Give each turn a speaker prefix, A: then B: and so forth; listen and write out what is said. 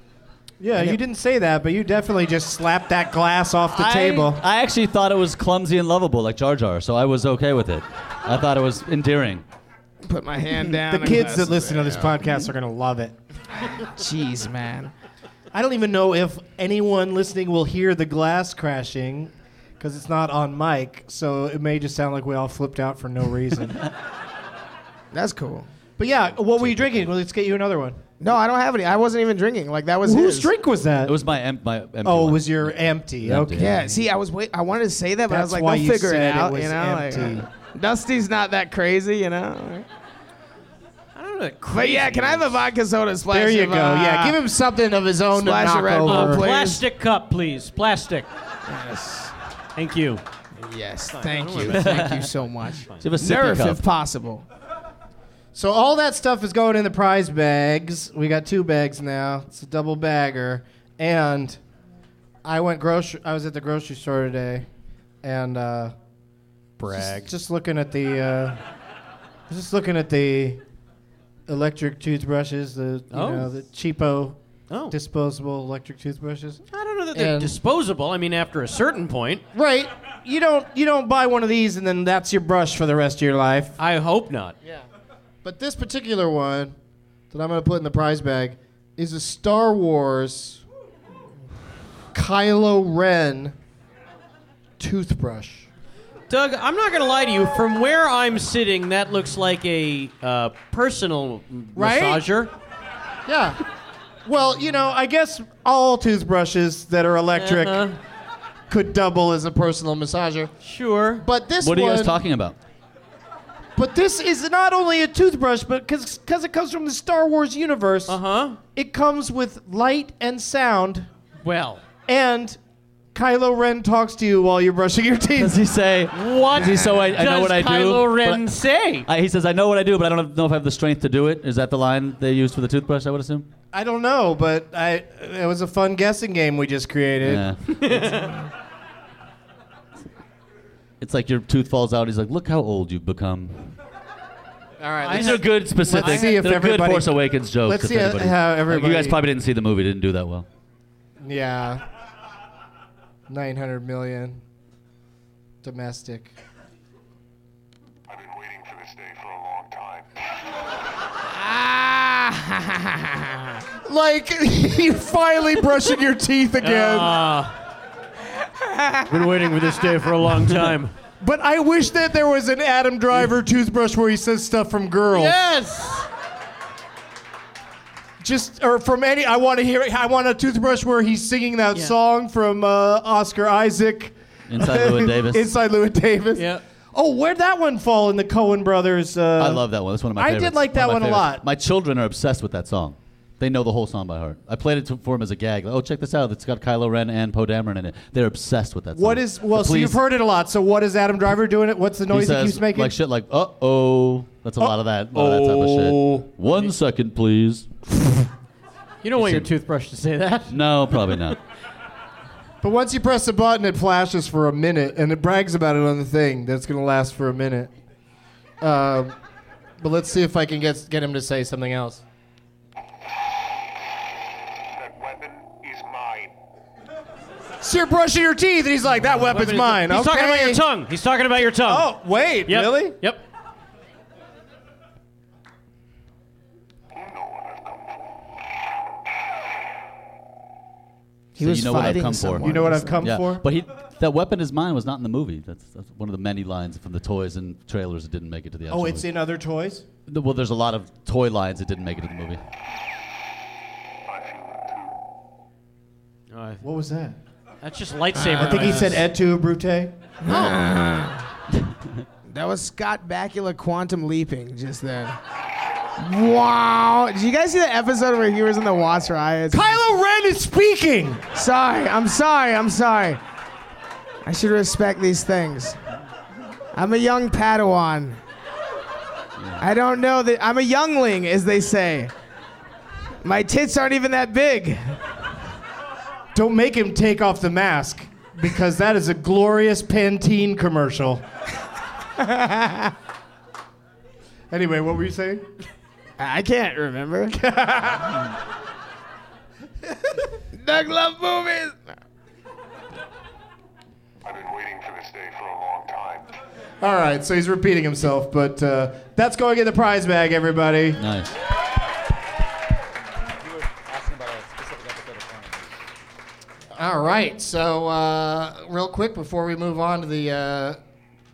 A: Yeah, you didn't say that, but you definitely just slapped that glass off the
B: I,
A: table.
B: I actually thought it was clumsy and lovable, like Jar Jar, so I was okay with it. I thought it was endearing.
C: Put my hand down.
A: The
C: and
A: kids that
C: glass-
A: listen to this podcast are gonna love it.
C: Jeez, man.
A: I don't even know if anyone listening will hear the glass crashing because it's not on mic, so it may just sound like we all flipped out for no reason.
C: That's cool.
A: but yeah, what were you drinking? Well, let's get you another one.
C: No, I don't have any. I wasn't even drinking. Like that was
A: Whose
C: his.
A: drink was that?
B: It was my em- my. Empty
A: oh, it
B: one.
A: was your empty.
B: Empty.
A: Okay.
C: Yeah. See, I was wait. I wanted to say that, but I
A: That's
C: was like,
A: why
C: they'll
A: you
C: figure
A: said
C: it
A: it
C: out.
A: was
C: you know, like,
A: empty.
C: Dusty's not that crazy, you know.
D: I don't know. That crazy
C: But yeah, can I have a vodka soda splash?
A: There you
C: of,
A: go.
C: uh,
A: yeah, give him something of his own to
C: splash of
A: knock
C: Red Bull,
B: Oh,
A: over.
C: please.
D: plastic cup, please? Plastic. Thank you.
C: Yes. Thank you. Thank you so much.
B: Do you have a sippy
C: Nerf,
B: cup?
C: if possible.
A: So all that stuff is going in the prize bags. We got two bags now. It's a double bagger. And I went grocery. I was at the grocery store today, and uh, just, just looking at the, uh, just looking at the electric toothbrushes, the you
D: Oh.
A: know the cheapo
D: Oh.
A: disposable electric toothbrushes.
D: I don't know that they're
A: And-
D: disposable. I mean, after a certain point,
A: Right. You don't you don't buy one of these and then that's your brush for the rest of your life.
D: I hope not.
A: But this particular one that I'm going to put in the prize bag is a Star Wars Kylo Ren toothbrush.
D: Doug, I'm not going to lie to you. From where I'm sitting, that looks like a uh, personal m-
A: Right?
D: massager.
A: Yeah. Well, you know, I guess all toothbrushes that are electric
D: Uh-huh.
A: could double as a personal massager.
D: Sure.
A: But this
B: What are you guys
A: one-
B: talking about?
A: But this is not only a toothbrush, but because it comes from the Star Wars universe,
D: Uh huh.
A: it comes with light and sound,
D: Well,
A: and Kylo Ren talks to you while you're brushing your
B: Does
A: teeth.
B: he say?
D: what
B: Does he so I, I know
D: does
B: what I
D: Kylo
B: do?
D: Ren
B: but-
D: say?
B: I, he says, "I know what I do, but I don't know if I have the strength to do it." Is that the line they used for the toothbrush? I would assume.
A: I don't know, but I it was a fun guessing game we just created.
B: Yeah. it's like your tooth falls out. He's like, "Look how old you've become."
A: All right,
D: I
A: let's-
B: These are good specific.
A: Let's see if
B: they're
A: everybody-
B: good Force Awakens jokes.
A: let's
B: if
A: see how-
B: anybody-
A: how
B: Like,
A: everybody-
B: You guys probably didn't see the movie. Didn't do that well.
A: yeah. 900 million domestic.
E: I've been waiting for this day for a long time.
A: Like you're finally brushing your teeth again.
D: Been waiting for this day for a long time.
A: but I wish that there was an Adam Driver toothbrush where he says stuff from girls.
D: yes.
A: just or from any i want to hear i want a toothbrush where he's singing that
D: Yeah.
A: song from uh, oscar isaac
B: Inside Lewin Davis.
A: inside lewin davis
D: Yeah.
A: oh where'd that one fall in the cohen brothers uh,
B: I love that one. That's one of my.
A: I did
B: favorites.
A: like that
B: of my
A: one a
B: favorites.
A: lot.
B: My children are obsessed with that song. They know the whole song by heart. I played it to, for them as a gag. Like, oh, check this out! It's got Kylo Ren and Poe Dameron in it. They're obsessed with that.
A: what
B: song.
A: is well
B: But
A: so you've
B: please-
A: heard it a lot so what is adam driver doing it what's the
B: He
A: noise he,
B: says,
A: keeps making
B: like shit, like uh oh. That's a lot of that. a lot of that
D: Uh-oh.
A: Oh.
B: type of shit. One second, please.
D: You don't want your toothbrush to say that.
B: No, probably not.
A: but once you press the button it flashes for a minute and it brags about it on the thing that's going to last for a minute Um but let's see if i can get, get him to say something else
E: That weapon is mine.
A: so you're brushing your teeth and he's like that weapon's mine
D: He's talking about
A: Okay.
D: your tongue. He's talking about your tongue.
A: oh wait
D: Yep.
A: really
D: Yep.
E: You know what I've come for.
C: He
B: So
C: was
B: you know what I've
C: fighting
B: come for.
C: someone.
A: You know what I've come
B: yeah,
A: for?
B: but he, that weapon is mine was not in the movie. That's, that's one of the many lines from the toys and trailers that didn't make it to the. Actual
A: oh, it's in other toys.
B: in. Well, there's a lot of toy lines that didn't make it to the movie.
E: I feel it too.
A: What was that?
D: That's just lightsaber.
A: I think he said et tu, Brute.
C: That was Scott Bakula quantum leaping just then. Wow! Did you guys see the episode where he was in the Watts riots?
A: Kylo Ren is speaking.
C: Sorry, I'm sorry, I'm sorry. I should respect these things. I'm a young Padawan. I don't know that I'm a youngling, as they say. My tits aren't even that big.
A: Don't make him take off the mask because that is a glorious Pantene commercial. anyway, what were you saying?
C: I I can't remember. Doug love movies.
E: I've been waiting for this day for a long time.
A: All right, so he's repeating himself, but uh, that's going in the prize bag, everybody.
B: Nice.
A: All right, so uh, real quick before we move on to the. Uh...